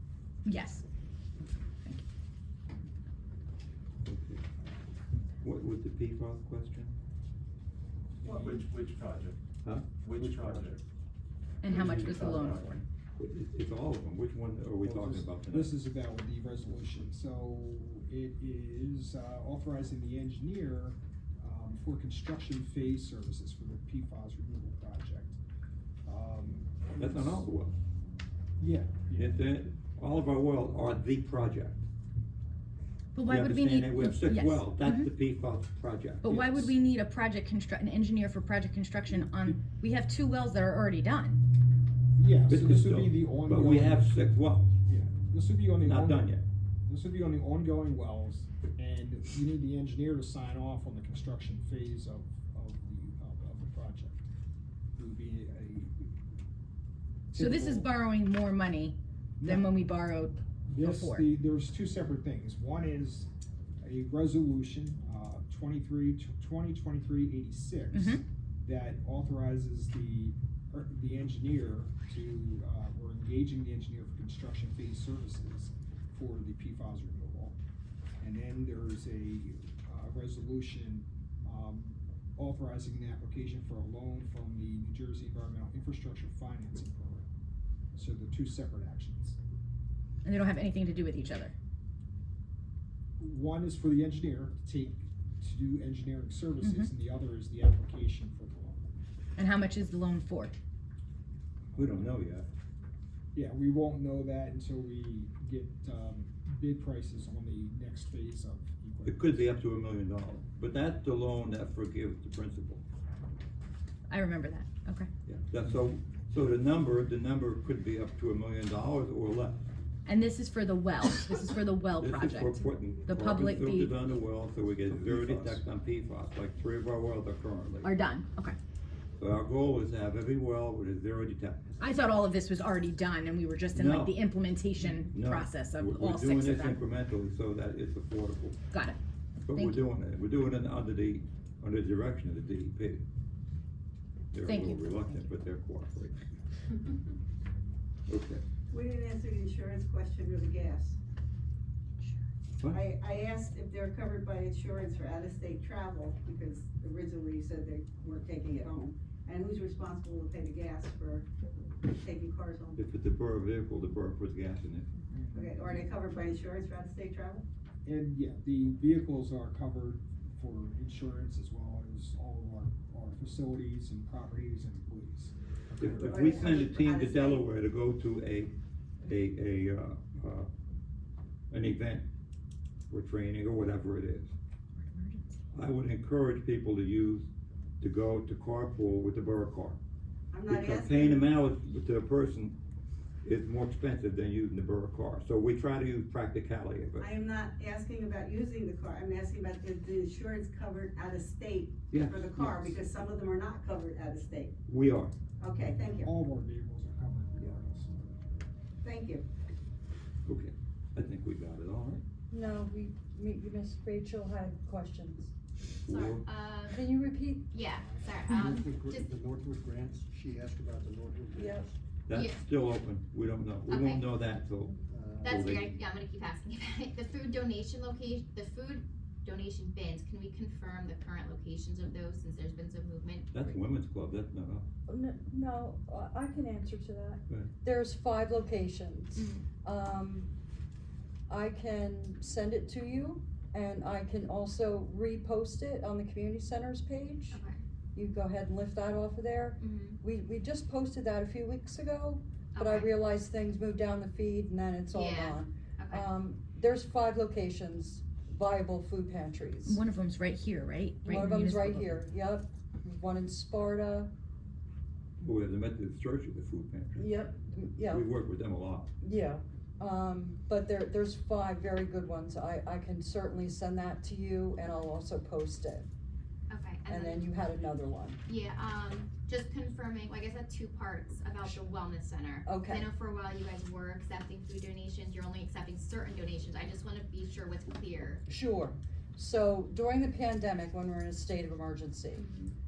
Yes. Okay. What was the PFAS question? What, which, which project? Huh? Which project? And how much was the loan for? It- It's, it's all of them, which one are we Well, talking this- about? tonight? This is about the resolution, so it is uh, authorizing the engineer um, for construction phase services for the PFAS removal project. Um, That's on all the wells. Yeah. yeah. And then, all of our wells are the project. But why You would we understand need? that? We have six yes. wells, that's Mhm. the PFAS project. But why would yes. we need a project construct, an engineer for project construction on, we have two wells that are already done. Yeah, But so this would still- be the ongoing. But we have six wells, Yeah, this would be on the. not ongoing- done yet. This would be on the ongoing wells, and you need the engineer to sign off on the construction phase of, of the, of, of the project. It would be a. So this is typical- borrowing more money than No. when we borrowed This, before. the, there's two separate things. One is a resolution, uh, twenty-three, twenty twenty-three eighty-six Mhm. that authorizes the, er, the engineer to, uh, we're engaging the engineer for construction phase services for the PFAS removal. And then there's a, uh, resolution, um, authorizing the application for a loan from the New Jersey Environmental Infrastructure Financing Program. So they're two separate actions. and they don't have anything to do with each other. One is for the engineer to take, to do engineering Mm-hmm. services, and the other is the application for the loan. And how much is the loan for? We don't know yet. Yeah, we won't know that until we get, um, bid prices on the next phase of It equipment. could be up to a million dollars, but that's the loan that forgives the principal. I remember that, okay. Yeah. That's so, so the number, the number could be up to a million dollars or less. And this is for the well, this is for the well This is for project. putting The carbon public- the- filters on the well, so we get For zero PFAS. detect on PFAS, like three of our wells are Are currently. done, okay. So our goal is to have every well with a zero detect. I thought all of this was already done and we were just in No. like the implementation No, process of we're- all six We're of doing this them. incrementally so that it's affordable, Got it. but we're Thank you. doing it, we're doing it under the, under the direction of the DEP. They're a Thank little you. reluctant, but they're cooperating. Okay. We didn't answer the insurance question or the gas. What? I, I asked if they're covered by insurance for out-of-state travel, because originally you said they weren't taking it home. And who's responsible to pay the gas for taking cars home? If it's a burr vehicle, the burr puts gas in it. Okay, are they covered by insurance for out-of-state travel? And, yeah, the vehicles are covered for insurance as well as all of our, our facilities and properties and employees. If, if Or we they send a covered for team to out-of-state? Delaware to go to a, a, a, uh, uh, an event or training or whatever it is, I would encourage people to use, to go to carpool with the borough car. I'm not Because paying the asking. mileage to a person is more expensive than using the borough car, so we try to use practicality of it. I am not asking about using the car, I'm asking about if the insurance covered out-of-state Yes, for the car, yes. because some of them are not covered out-of-state. We are. Okay, thank you, All of our vehicles are covered regardless. thank you. Okay, I think we got it all right. No, we, me, Miss Rachel had questions. Sorry, Well, um, Can you repeat? yeah, sorry, um, Northwood, Gr- just, the Northwood grants, she asked about the Northwood Yes. grants. That's yeah. still open, we don't know, we Okay. won't know that till, Uh, that's Well, weird, they- I- yeah, I'm gonna keep asking about it, the food donation location, the food donation bins, can we confirm the current locations of those, since there's been some movement? that's women's club, that's not us. No, no, I- I can answer to Go that. ahead. There's five locations. Mhm. Um, I can send it to you and I can also repost it on the community centers page. Okay. You go ahead and lift that off of there. Mhm. We, we just posted that a few weeks ago, but I Okay. realized things moved down the feed and then it's all Yeah. gone. Okay. Um, there's five locations, viable food pantries. One of them's right here, right? Right One of in them's right Municipal. here, yep, one in Sparta, But we have the Methodist Church at the food pantry. yep, yeah, We work with them a lot. yeah. Um, but there, there's five very good ones, I, I can certainly send that to you, and I'll also post it, Okay, and then you had another one, Yeah, um, just confirming, well, I guess that's two parts about the wellness center. 'Cause I okay, know for a while you guys were accepting food donations, you're only accepting certain donations, I just wanna be sure what's clear. Mm-hmm. sure. So during the pandemic, when we we're in a state of emergency,